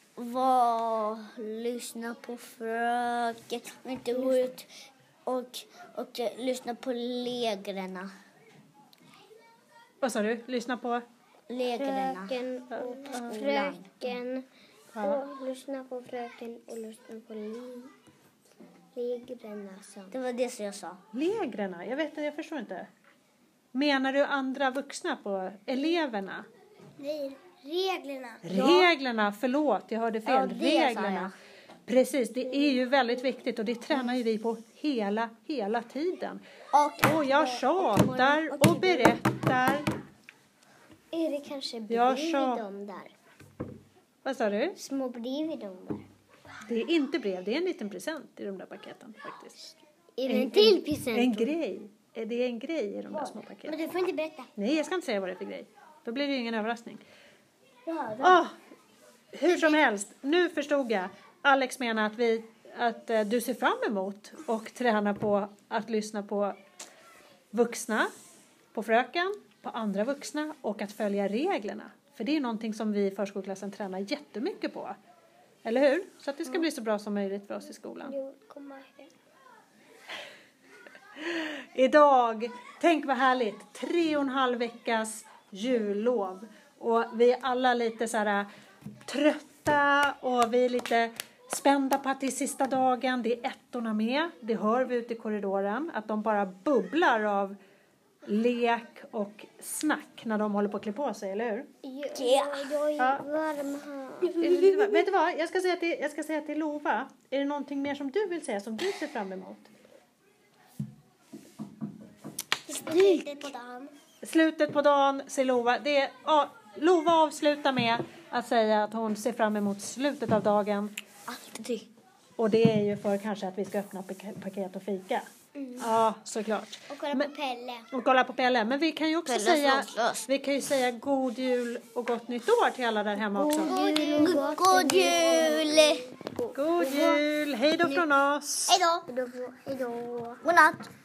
Var, lyssna på fröken, inte gå ut och, och eh, lyssna på legrena. Vad sa du? Lyssna på... Legrena. Fröken och fröken. Och lyssna på fröken och lyssna på li- legrena. som- Det var det som jag sa. Lägrena? Jag vet inte, jag förstår inte. Menar du andra vuxna på eleverna? Nej, reglerna. Reglerna, förlåt, jag hörde fel. Ja, det sa Reglerna. Precis, det är ju väldigt viktigt och det tränar ju vi på hela, hela tiden. Och, Och jag tjatar och berättar. Är det kanske Jag bredvid sa- dem där? Vad sa du? Små bredvid dem där? Det är inte brev, det är en liten present i de där paketen faktiskt. Är det en till present? En grej. Eh, Det är en grej i de där små Men paketen. du får inte berätta. Nej, jag ska inte säga vad det är för grej. Då blir det ju ingen överraskning. Ja, Ah, hur som helst, nu förstod jag. Alex menar att, vi, att eh, du ser fram emot och tränar på att lyssna på vuxna, på fröken, på andra vuxna och att följa reglerna. För det är någonting som vi i förskoleklassen tränar jättemycket på. Eller hur? Så att det ska bli så bra som möjligt för oss i skolan. Jo, komma ihåg. Idag, tänk vad härligt, tre och en halv veckas jullov. Och vi är alla lite så här äh, trötta och vi är lite spända på att det är sista dagen. Det är ettorna med, det hör vi ute i korridoren, att de bara bubblar av lek och snack när de håller på att klä på sig, eller hur? Jo, Ja. Jag Ja. är varm här. Är det lite- Vet du vad, jag ska säga till, jag ska säga till Lova, är det någonting mer som du vill säga som du ser fram emot? Stryk! på dagen. slutet på dagen ser Lova... Det är, ja, Lova avslutar med att säga att hon ser fram emot slutet av dagen. Alltid. Och det är ju för kanske att vi ska öppna pak- paket och fika. Ja, såklart. Mm. Och kolla Men- på Pelle. Och kolla på Pelle. Men vi kan ju också Pelle säga... slåss. Vi kan ju säga god jul och gott nytt år till alla där hemma också. God jul! God jul! Oh. God jul! Hej då från oss! Hej då! Hej då! Godnatt!